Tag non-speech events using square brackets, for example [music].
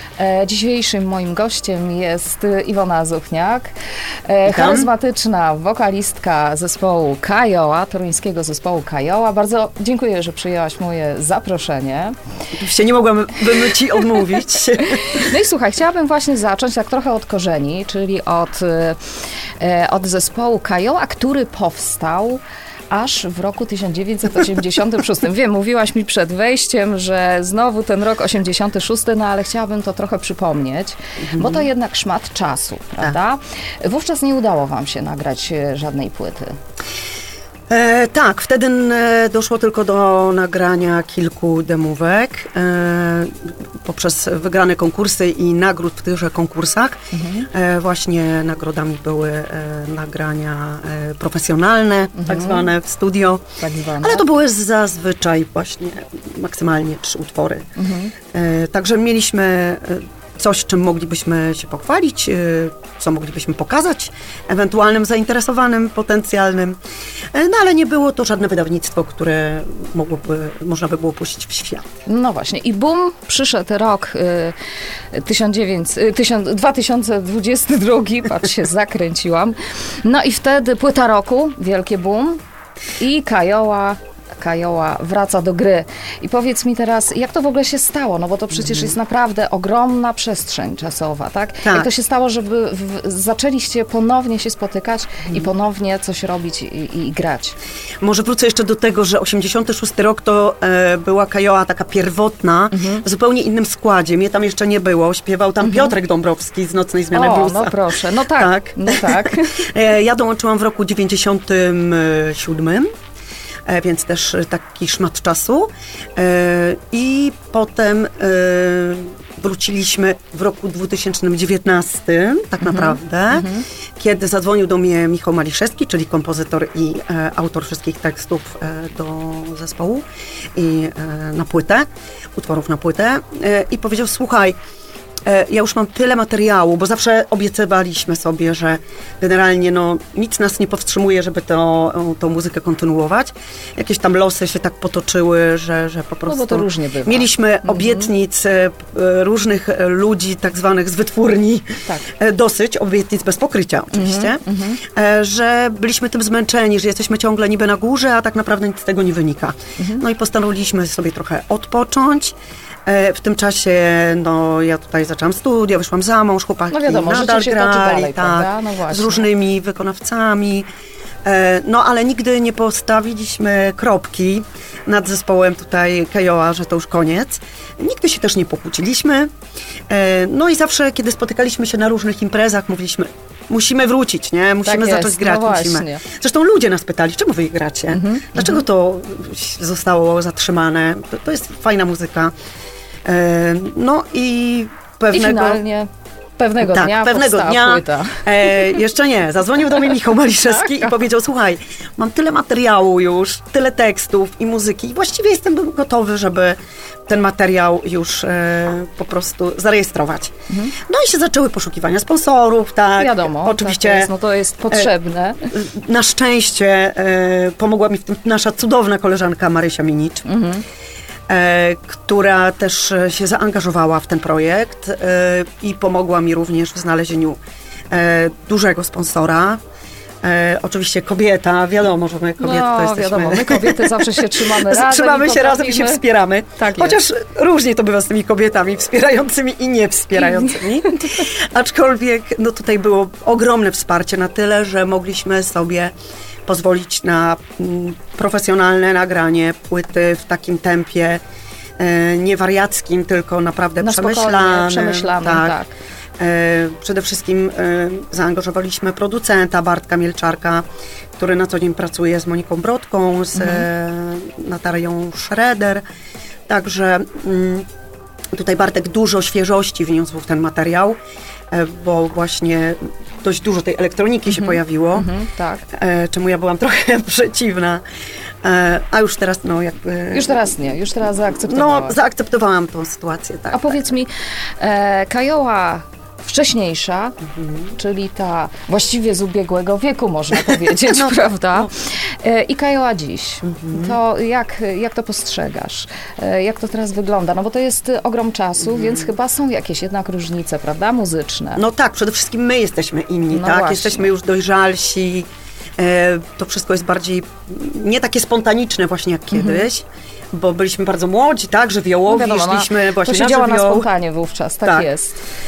E, Dzisiejszym moim gościem jest Iwona Zuchniak, e, Witam. charyzmatyczna wokalistka zespołu Kajoła, toruńskiego zespołu Kajoła. Bardzo dziękuję, że przyjęłaś moje zaproszenie. Oczywiście nie mogłabym ci odmówić. [laughs] No i słuchaj, chciałabym właśnie zacząć tak trochę od korzeni, czyli od, e, od zespołu Kajoła, który powstał aż w roku 1986. [laughs] Wiem, mówiłaś mi przed wejściem, że znowu ten rok 86, no ale chciałabym to trochę przypomnieć, bo to jednak szmat czasu, prawda? Wówczas nie udało wam się nagrać e, żadnej płyty. E, tak, wtedy e, doszło tylko do nagrania kilku demówek e, poprzez wygrane konkursy i nagród w tychże konkursach. E, właśnie nagrodami były e, nagrania e, profesjonalne, tak zwane w studio. Tak zwane. Ale to były zazwyczaj właśnie maksymalnie trzy utwory. E, także mieliśmy coś, czym moglibyśmy się pochwalić, e, co moglibyśmy pokazać ewentualnym zainteresowanym, potencjalnym. E, no ale nie było to żadne wydawnictwo, które mogłoby, można by było puścić w świat. No właśnie, i boom, przyszedł rok y, 1900, y, 1000 2022, patrz się, zakręciłam. No i wtedy płyta roku, wielkie boom i Kajoła, Kajoła wraca do gry. I powiedz mi teraz, jak to w ogóle się stało? No bo to przecież jest naprawdę ogromna przestrzeń czasowa, tak? Tak. Jak to się stało, żeby w, zaczęliście ponownie się spotykać i ponownie coś robić i, i, grać? Może wrócę jeszcze do tego, że 86 rok to e, była Kajoła taka pierwotna, w zupełnie innym składzie. Mnie tam jeszcze nie było. Śpiewał tam Piotrek Dąbrowski z Nocnej Zmiany O, Bluesa. no proszę, no tak, Tak. no tak. [laughs] E, Ja dołączyłam w roku 97, e, więc też e, taki szmat czasu. E, I potem e, wróciliśmy w roku 2019, tak naprawdę, kiedy zadzwonił do mnie Michał Maliszewski, czyli kompozytor i e, autor wszystkich tekstów e, do zespołu i e, na płytę, utworów na płytę e, i powiedział, słuchaj, E, Ja już mam tyle materiału, bo zawsze obiecywaliśmy sobie, że generalnie no, nic nas nie powstrzymuje, żeby to, tą muzykę kontynuować. Jakieś tam losy się tak potoczyły, że, że po prostu... No to różnie bywa. Mieliśmy obietnic e, p- różnych e, ludzi, tak zwanych z wytwórni, Tak. e, dosyć, obietnic bez pokrycia oczywiście, e, że byliśmy tym zmęczeni, że jesteśmy ciągle niby na górze, a tak naprawdę nic z tego nie wynika. No i postanowiliśmy sobie trochę odpocząć. E, W tym czasie, no, ja tutaj zaczęłam studia, wyszłam za mąż, chłopaki No wiadomo, nadal się grali, dalej, tak? No z różnymi wykonawcami. E, No, ale nigdy nie postawiliśmy kropki nad zespołem tutaj Kajoa, że to już koniec. Nigdy się też nie pokłóciliśmy. E, No i zawsze, kiedy spotykaliśmy się na różnych imprezach, mówiliśmy, musimy wrócić, nie? Musimy Tak jest, zacząć grać, no musimy. Zresztą ludzie nas pytali, czemu wy gracie? Dlaczego to zostało zatrzymane? To, to jest fajna muzyka. E, No i I pewnego... finalnie pewnego Tak, dnia pewnego dnia. płyta. E, jeszcze nie. Zadzwonił do mnie Michał Maliszewski Tak. i powiedział: Słuchaj, mam tyle materiału już, tyle tekstów i muzyki. I właściwie jestem gotowy, żeby ten materiał już e, po prostu zarejestrować. No i się zaczęły poszukiwania sponsorów, tak. Mhm. Wiadomo, Oczywiście. tak jest, no to jest potrzebne. Na szczęście e, pomogła mi w tym nasza cudowna koleżanka Marysia Minicz, e, która też e, się zaangażowała w ten projekt e, i pomogła mi również w znalezieniu e, dużego sponsora. E, oczywiście kobieta, wiadomo, że my kobiety to no jesteśmy... wiadomo, my kobiety [laughs] zawsze się trzymamy razem. Trzymamy się razem i się wspieramy. Tak Chociaż różnie to bywa z tymi kobietami wspierającymi i niewspierającymi. Aczkolwiek no tutaj było ogromne wsparcie na tyle, że mogliśmy sobie pozwolić na mm, profesjonalne nagranie płyty w takim tempie e, nie wariackim, tylko naprawdę Na przemyślanym. przemyślanym, tak. E, Przede wszystkim e, zaangażowaliśmy producenta Bartka Mielczarka, który na co dzień pracuje z Moniką Brodką, z e, Natalią Schroeder. Także mm, tutaj Bartek dużo świeżości wniósł w ten materiał. E, bo właśnie dość dużo tej elektroniki się pojawiło, Mhm, tak. e, czemu ja byłam [laughs] trochę przeciwna, e, a już teraz no jakby... Już teraz nie, już teraz No, zaakceptowałaś. zaakceptowałam tą sytuację, tak. A powiedz mi, e, Kajoła wcześniejsza, Mhm. czyli ta właściwie z ubiegłego wieku, można [laughs] powiedzieć, No, prawda? E, I Kajoła dziś. Mhm. To jak, jak to postrzegasz? E, jak to teraz wygląda? No bo to jest ogrom czasu, więc chyba są jakieś jednak różnice, prawda? Muzyczne. Mhm. No tak, przede wszystkim my jesteśmy inni, No tak? właśnie. Jesteśmy już dojrzalsi. E, to wszystko jest bardziej nie takie spontaniczne właśnie jak kiedyś, bo byliśmy bardzo młodzi, tak, że wiołowi, Mhm. No wiadomo, szliśmy to właśnie się na działa na spontanie wówczas, tak, Tak. jest.